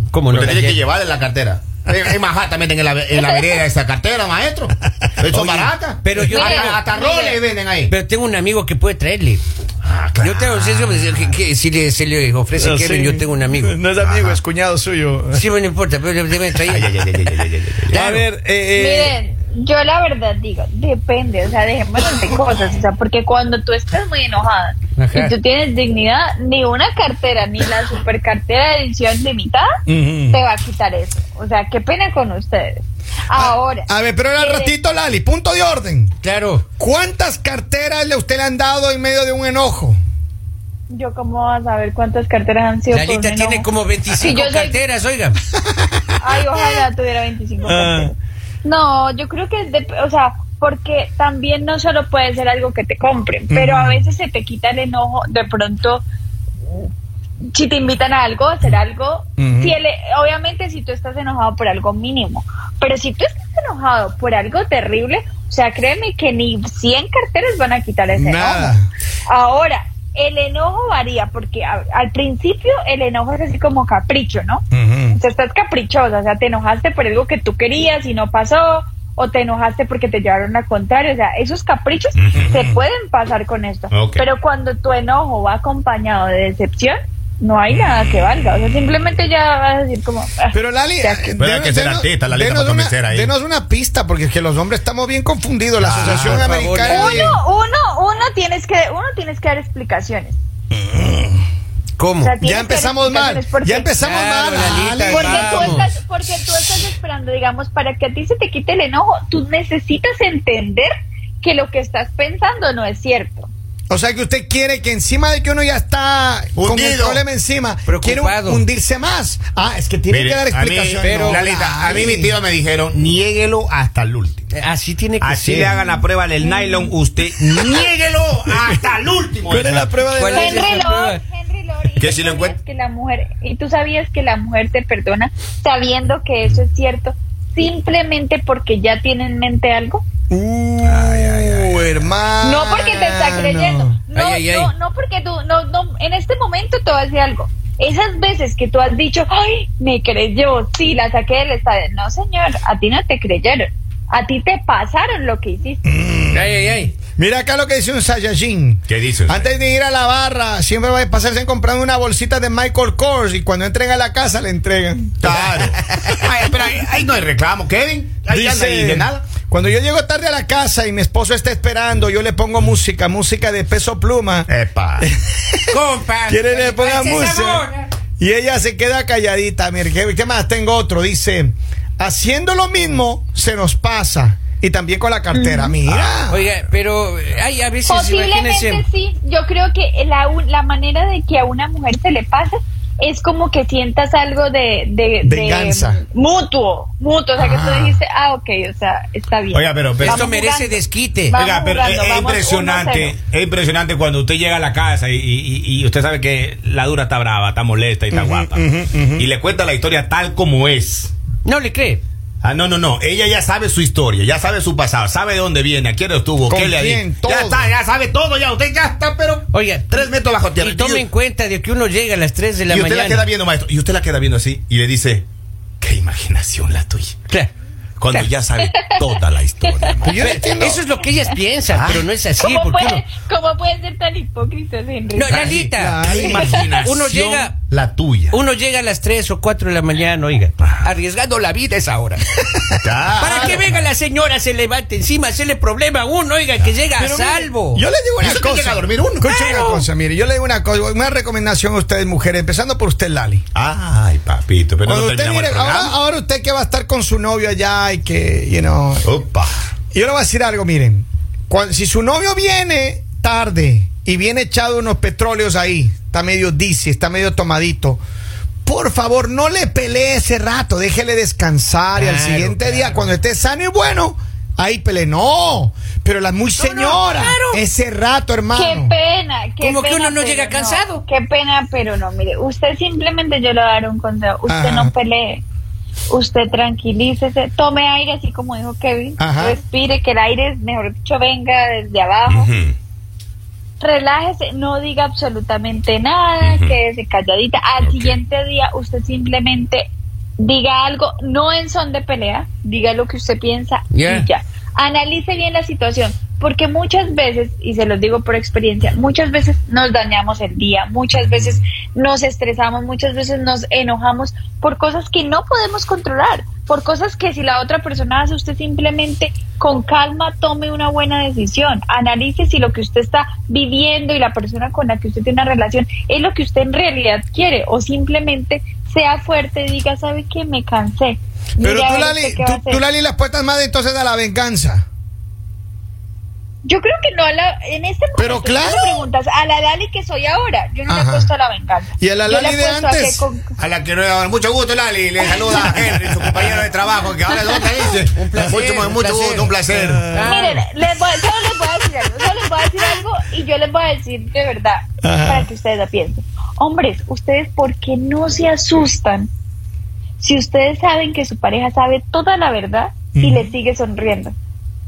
¿Cómo no Usted la tiene que lleve? llevarle la cartera. Eh, En en Manhattan meten ah, en la, ve- en la vereda esa cartera, maestro. Eso Oye, barata. pero yo- hasta, hasta Mira. roles venden ahí. Pero tengo un amigo que puede traerle. Ah, claro. Yo tengo, si, eso- que- que- si le, se le ofrece No, Kevin, sí. yo tengo un amigo. No es amigo, es cuñado suyo. Sí, bueno, no importa, pero le deben traer. Ay, ay, ay, ay, ay, ay, ay, ay. A Claro. ver, eh, eh, miren, yo la verdad digo, depende, o sea, dejémonos de cosas, o sea, porque cuando tú estás muy enojada Ajá. y tú tienes dignidad, ni una cartera, ni la super cartera de edición limitada, te va a quitar eso. O sea, qué pena con ustedes. Ah, Ahora. a ver, pero era que- ratito, Lali, punto de orden. Claro. ¿Cuántas carteras le usted le han dado en medio de un enojo? Yo cómo vas a ver cuántas carteras han sido. por Lalita un tiene enojo? como 25 pues, Sí, yo soy- carteras, oiga. Ay, ojalá tuviera 25 Ah. carteras. No, yo creo que, de- o sea, porque también no solo puede ser algo que te compren, pero a veces se te quita el enojo de pronto. Si te invitan a algo, a hacer algo, si el- e, obviamente si tú estás enojado por algo mínimo, pero si tú estás enojado por algo terrible, o sea, créeme que ni 100 carteras van a quitar ese Nada. enojo. Ahora, el enojo varía, porque a- al principio el enojo es así como capricho, ¿no? Mm. O sea, estás caprichosa, o sea, te enojaste por algo que tú querías y no pasó, o te enojaste porque te llevaron a contrario, o sea, esos caprichos se pueden pasar con esto. Ok. Pero cuando tu enojo va acompañado de decepción, no hay nada que valga, o sea, simplemente ya vas a decir como... "Ah". Pero Lali, Ya. eh, Pero hay que ser artista, Lalita, denos para una, convencer ahí. denos una pista, porque es que los hombres estamos bien confundidos. La Ah, Asociación por favor, Americana de- uno, uno, uno tienes que, uno tienes que dar explicaciones. O ¿Cómo? sea, tienes que Ya dar empezamos mal, explicaciones porque- ya empezamos Claro, mal. Lalita, Lali. Porque tú, Vamos. estás, porque tú estás esperando, digamos, para que a ti se te quite el enojo, tú necesitas entender que lo que estás pensando no es cierto. O sea que usted quiere que encima de que uno ya está con el Hundido. problema encima, quiere Preocupado. hundirse más. Ah, es que tiene Mire, que dar explicación. A mí, pero, Lalita, a mí mis tíos me dijeron, niéguelo hasta el último. Así tiene que Así ser. le hagan la prueba del nylon, usted niéguelo hasta el último. ¿Cuál es la prueba de ¿Cuál la- es? Henry esa Lord, prueba? Henry Lord, y ¿Que tú si lo sabías encuent- que la mujer y tú sabías que la mujer te perdona sabiendo que eso es cierto simplemente porque ya tiene en mente algo Uh, hermano. no porque te Ah, está creyendo no Ay, ay, ay. no no porque tú no no en este momento te voy a decir algo esas veces que tú has dicho ay me creyó sí la saqué del estadio no señor a ti no te creyeron a ti te pasaron lo que hiciste Mm. Ay, ay, ay. Mira acá lo que dice un Saiyajin. ¿Qué dice usted? Antes de ir a la barra, siempre va a pasarse comprando una bolsita de Michael Kors y cuando entrega a la casa le entregan. Claro. Ay, pero ahí, ahí no hay reclamo, Kevin. Ahí anda y de nada. Cuando yo llego tarde a la casa y mi esposo está esperando, yo le pongo música, música de peso pluma. Epa. Compa. Quiere que le ponga Ese música. sabor. Y ella se queda calladita. Mire, ¿qué, qué más? Tengo otro. Dice, haciendo lo mismo se nos pasa. Y también con la cartera. Mira. Oiga, pero hay a veces Posiblemente imagínense. sí. Yo creo que la, un- la manera de que a una mujer se le pase es como que sientas algo de, de, de Venganza. mutuo, mutuo. O sea, que Ah. tú dijiste, ah, ok, o sea, está bien. Oiga, pero- pero- Esto Vamos merece jugando. desquite. Vamos Oiga, pero jugando, es, es vamos impresionante, 1-0. es impresionante cuando usted llega a la casa y, y- y usted sabe que la dura está brava, está molesta y está guapa. Y le cuenta la historia tal como es. No le cree. Ah, no, no, no. Ella ya sabe su historia, ya sabe su pasado, sabe de dónde viene, a quién estuvo, ¿Con qué le ha quién? dicho. Todo. Ya está, ya sabe todo, ya. Usted ya está, pero Oiga, tres metros bajo tierra. Y tome en cuenta de que uno llega a las 3 de la y usted mañana. la queda viendo, maestro. Y usted la queda viendo así y le dice, qué imaginación la tuya. Claro. Cuando Claro. ya sabe toda la historia. maestro. Pues Yo no Pero entiendo. Eso es lo que ellas piensan, Ah. pero no es así. ¿Cómo Porque puede, uno, ¿Cómo puede ser tan hipócrita, Henry? No, Lalita. Qué imaginación Uno llega- la tuya. uno llega a las 3 o 4 de la mañana, oiga, Ah. Ajá. arriesgando la vida a esa hora. Claro. Para que venga la señora, se levante encima, hacerle problema a uno, oiga, que llega a Pero mire, salvo. Yo le digo Y una eso que cosa. llega a dormir uno. Escuche Claro. una cosa, mire, yo le digo una cosa, una recomendación a ustedes, mujeres, empezando por usted, Lali. Ay, papito, pero Cuando no usted terminamos mire, el ahora, programa. ahora usted que va a estar con su novio allá y que, you know, Opa. Yo le voy a decir algo, miren. Cuan- si su novio viene tarde y viene echado unos petróleos ahí, está medio dizzy, está medio tomadito. Por favor, no le pelee ese rato, déjele descansar y al Claro, siguiente día, claro. cuando esté sano y bueno, ahí pelee. No, pero la muy señora, claro. ese rato, Qué hermano. pena, qué Como que pena, uno no pero llega cansado. Qué pena, pero no, mire, usted simplemente yo le voy a dar un consejo. Usted Ajá. no pelee. Usted tranquilícese, tome aire, así como dijo Kevin. Ajá. Respire, que el aire, mejor dicho, venga desde abajo. Ujú. Relájese, no diga absolutamente nada, Ujú. quédese calladita. Al Ok. siguiente día, usted simplemente diga algo, no en son de pelea, diga lo que usted piensa Yeah. y ya. Analice bien la situación, porque muchas veces, y se los digo por experiencia, muchas veces nos dañamos el día, muchas veces nos estresamos, muchas veces nos enojamos por cosas que no podemos controlar, por cosas que si la otra persona hace, usted simplemente con calma tome una buena decisión, analice si lo que usted está viviendo y la persona con la que usted tiene una relación es lo que usted en realidad quiere, o simplemente sea fuerte y diga, ¿sabe qué? Me cansé. Pero Mire, a tú, ver Lali, usted qué va a tú, hacer". tú, Lali, las puestas más de entonces a la venganza. Yo creo que no a la, en este momento. Pero tú me claro. preguntas a la Lali que soy ahora. Yo no le Ajá. he puesto a la venganza. ¿Y a la Yo le Lali he de puesto a que antes? con- A la que no le da mucho gusto, Lali. Le saluda a Henry, su compañero de trabajo, que ahora es otra, dice. Un placer, Mucho, mucho un placer. gusto, un placer. Ah. Miren, les voy, solo les voy a decir algo, solo les voy a decir algo y yo les voy a decir de verdad Ajá. para que ustedes la piensen. Hombres, ustedes por qué no se asustan si ustedes saben que su pareja sabe toda la verdad y Mm. le sigue sonriendo.